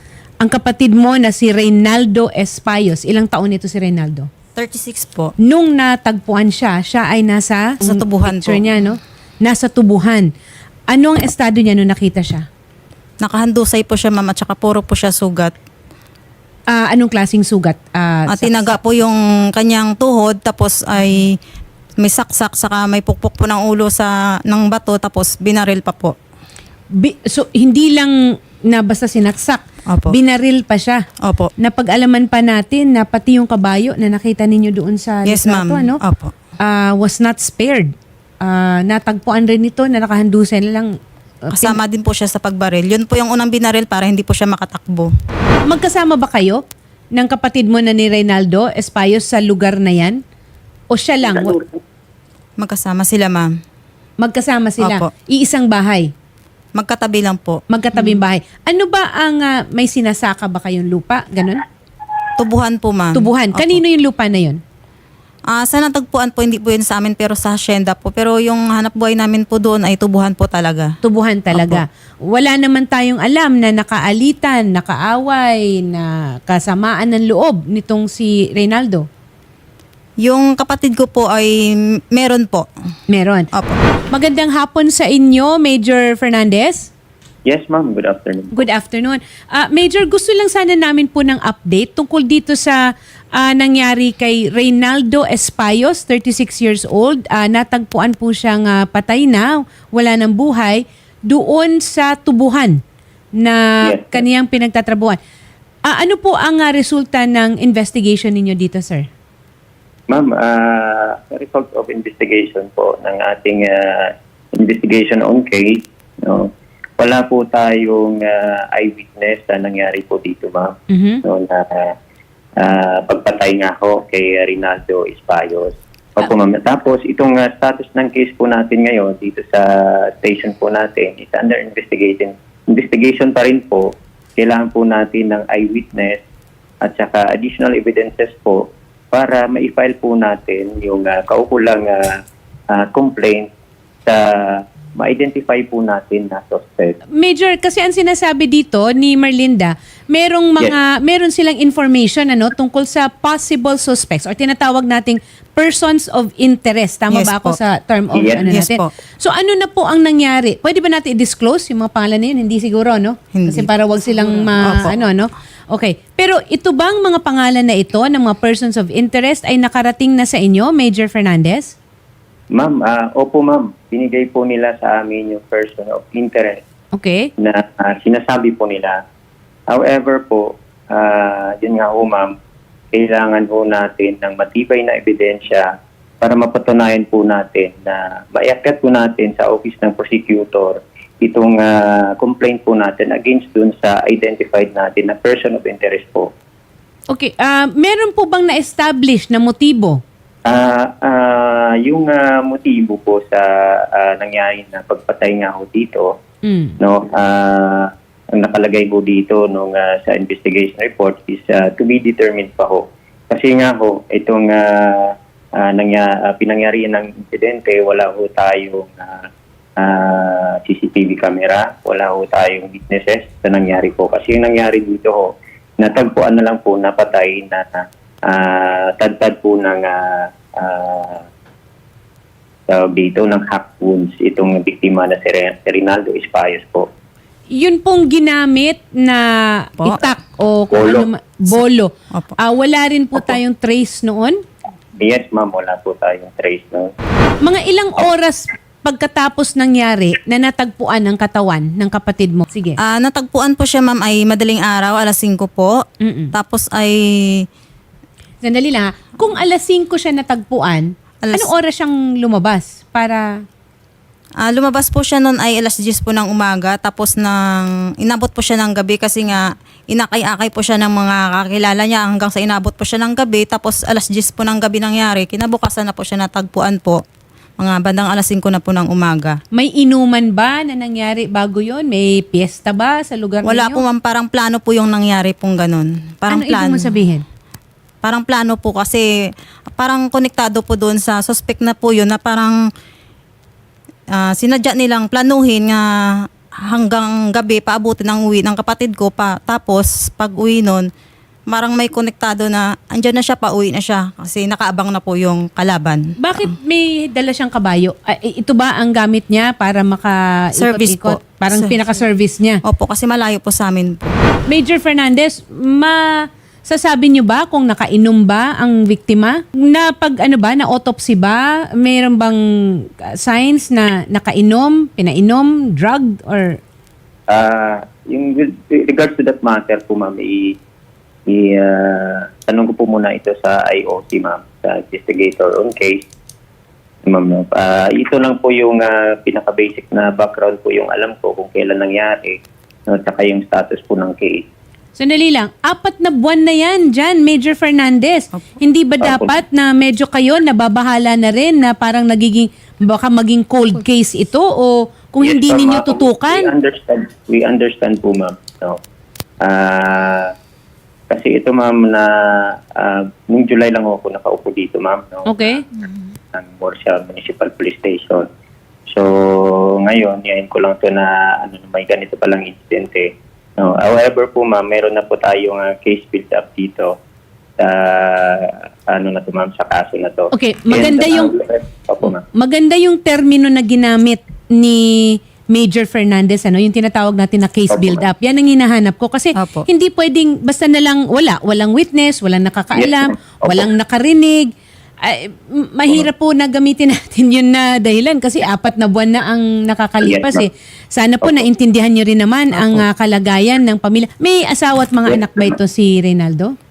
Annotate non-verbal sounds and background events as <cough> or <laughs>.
ang kapatid mo na si Reynaldo Espayos, ilang taon ito si Reynaldo? 36 po. Nung natagpuan siya, siya ay nasa... Sa tubuhan po. niya, no? Nasa tubuhan. Ano ang estado niya nung nakita siya? Nakahandusay po siya ma'am at saka puro po siya sugat. Ah, anong klasing sugat? Ah, At tinaga po yung kanyang tuhod tapos ay may saksak saka may pukpok po ng ulo sa ng bato tapos binaril pa po. Bi- so, hindi lang na basta sinaksak. Opo. Binaril pa siya. Opo. Napag-alaman pa natin na pati yung kabayo na nakita ninyo doon sa Yes ma'am. litrato, ano? Opo. ah, was not spared. Ah, natagpuan rin ito na nakahandusan na lang. Ah, Kasama din po siya sa pagbaril. Yun po yung unang binaril para hindi po siya makatakbo. Magkasama ba kayo ng kapatid mo na ni Reynaldo Espayos sa lugar na yan? O siya lang? Magkasama sila ma'am. Magkasama sila? Opo. Iisang bahay? Magkatabi lang po. Magkatabing bahay? Ano ba ang ah, may sinasaka ba kayong lupa? Ganon? Tubuhan po ma'am. Tubuhan. Opo. Kanino yung lupa na yun? Ah, sa natagpuan po hindi po yun sa amin pero sa hacienda po. Pero yung hanap buhay namin po doon ay tubuhan po talaga. Tubuhan talaga. Wala naman tayong alam na nakaalitan, nakaaway, na kasamaan ng loob nitong si Reynaldo. Yung kapatid ko po ay meron po. Meron. Opo. Magandang hapon sa inyo, Major Fernandez. Yes, ma'am. Good afternoon. Good afternoon. Ah, Major, gusto lang sana namin po ng update tungkol dito sa ah, nangyari kay Reynaldo Espayos, 36 years old. Ah, natagpuan po siyang ah, patay na, wala ng buhay, doon sa tubuhan na Yes, kaniyang pinagtatrabuhan. Ah, ano po ang ah, resulta ng investigation ninyo dito, sir? Ma'am, uh, result of investigation po ng ating ah, investigation on case, no, wala po tayong ah, eyewitness na nangyari po dito, ma'am. Mhm. No, na ah, pagpatay nga ho kay Rinaldo Espayos. Opo, ma'am. Tapos, itong ah, status ng case po natin ngayon dito sa station po natin is under investigation. Investigation pa rin po. Kailangan po natin ng eyewitness at saka additional evidences po para ma-file po natin yung uh, kaukulang ah, ah, complaint sa ma-identify po natin na suspect. Major, kasi ang sinasabi dito ni Merlinda, merong mga meron silang information ano tungkol sa possible suspects or tinatawag nating persons of interest. Tama Yes ba ako po. sa term of Yes. ano Yes natin? po. So ano na po ang nangyari? Pwede ba natin i-disclose yung mga pangalan na yun? Hindi siguro, no? Hindi. Kasi para wag silang ma, Opo. ano, no? Okay. Pero ito bang mga pangalan na ito ng mga persons of interest ay nakarating na sa inyo, Major Fernandez? Ma'am, ah, opo ma'am, binigay po nila sa amin yung person of interest Okay. na ah, sinasabi po nila. However po, ah, yun nga ho ma'am, kailangan ho natin ng matibay na ebidensya para mapatunayan po natin na maiakyat po natin sa office ng prosecutor itong ah, complaint po natin against dun sa identified natin na person of interest po. Okay. ah meron po bang na-establish na motibo? Ah, ah, yung ah, motibo po sa ah, nangyari na pagpatay nga ho dito, Mm. no ah ang nakalagay po dito nung ah, sa investigation report is ah, to be determined pa ho kasi nga ho itong uh, nangya, ah, pinangyarihan ng insidente wala ho tayong ah, ah, CCTV camera wala ho tayong witnesses sa nangyari po kasi yung nangyari dito ho natagpuan na lang po napatay na ah, tadtad po ng ah, ah, tawag dito ng hack wounds itong biktima na si Rinaldo Espayos po. Yun pong ginamit na Po. itak o kung Bolo. ano ma- bolo. Opo. Ah, wala rin po tayong trace noon. Yes, ma'am, wala po tayong trace no. Mga ilang oras pagkatapos nangyari na natagpuan ang katawan ng kapatid mo. Sige. Ah, natagpuan po siya ma'am ay madaling araw, alas 5 po. Mm-mm. Tapos ay Sandali lang ha. Kung alas 5 siya natagpuan, Alas- anong oras siyang lumabas para ah, lumabas po siya noon ay alas 10 po ng umaga. Tapos nang inabot po siya ng gabi kasi nga inakay-akay po siya ng mga kakilala niya hanggang sa inabot po siya ng gabi. Tapos alas 10 po ng gabi nangyari. Kinabukasan na po siya natagpuan po. Mga bandang alas 5 na po ng umaga. may inuman ba na nangyari bago yon? May piyesta ba sa lugar Wala ninyo? po ma'am, parang plano po yung nangyari pong ganun. Parang ano plano. ibig mo sabihin? Parang plano po kasi parang konektado po doon sa suspect na po yun na parang ah, sinadya nilang planuhin nga hanggang gabi paabutin ang uwi ng kapatid ko pa. Tapos pag uwi nun, marang may konektado na andyan na siya, pauwi na siya kasi nakaabang na po yung kalaban. Bakit may dala siyang kabayo? Ah, i- ito ba ang gamit niya para maka Service po. Parang Sir- pinaka-service niya. Opo, kasi malayo po sa amin po. Major Fernandez, ma sasabi niyo ba kung nakainom ba ang biktima? Na pag ano ba, na autopsy ba? Mayroon bang uh, signs na nakainom, pinainom, drugged or Ah, yung with regards to that matter po ma'am, i, i ah, tanong ko po muna ito sa IOC ma'am, sa investigator on case. Ma'am, no? Ah, ito lang po yung ah, pinaka-basic na background po yung alam ko kung kailan nangyari, at saka yung status po ng case. Sandali lang, apat na buwan na yan dyan, Major Fernandez. Hindi ba Opo. dapat na medyo kayo nababahala na rin na parang nagiging, baka maging cold case ito o kung Yes, hindi ma'am. ninyo Ah, We tutukan? understand, we understand po ma'am. No. Ah, kasi ito ma'am na ah, nung July lang ako nakaupo dito ma'am. No, Okay. ng Borsia Municipal Police Station. So, ngayon, yayin ko lang to na ano, may ganito palang insidente. No, however po ma'am, meron na po tayong ah, case build up dito sa ano na to ma'am, sa kaso na to. Okay, maganda And, yung- ah, Opo ma'am. Maganda yung termino na ginamit ni Major Fernandez, ano, yung tinatawag natin na case Opo, build up. Yan ang hinahanap ko kasi Opo. hindi pwedeng basta na lang wala, walang witness, walang nakakaalam, Yes, ma'am. Opo. walang nakarinig. Ay, mahirap po na gamitin <laughs> natin yun na dahilan kasi apat na buwan na ang nakakalipas eh. Sana po naintindihan nyo rin naman ang ah, kalagayan ng pamilya. May asawa at mga anak ba ito si Reynaldo?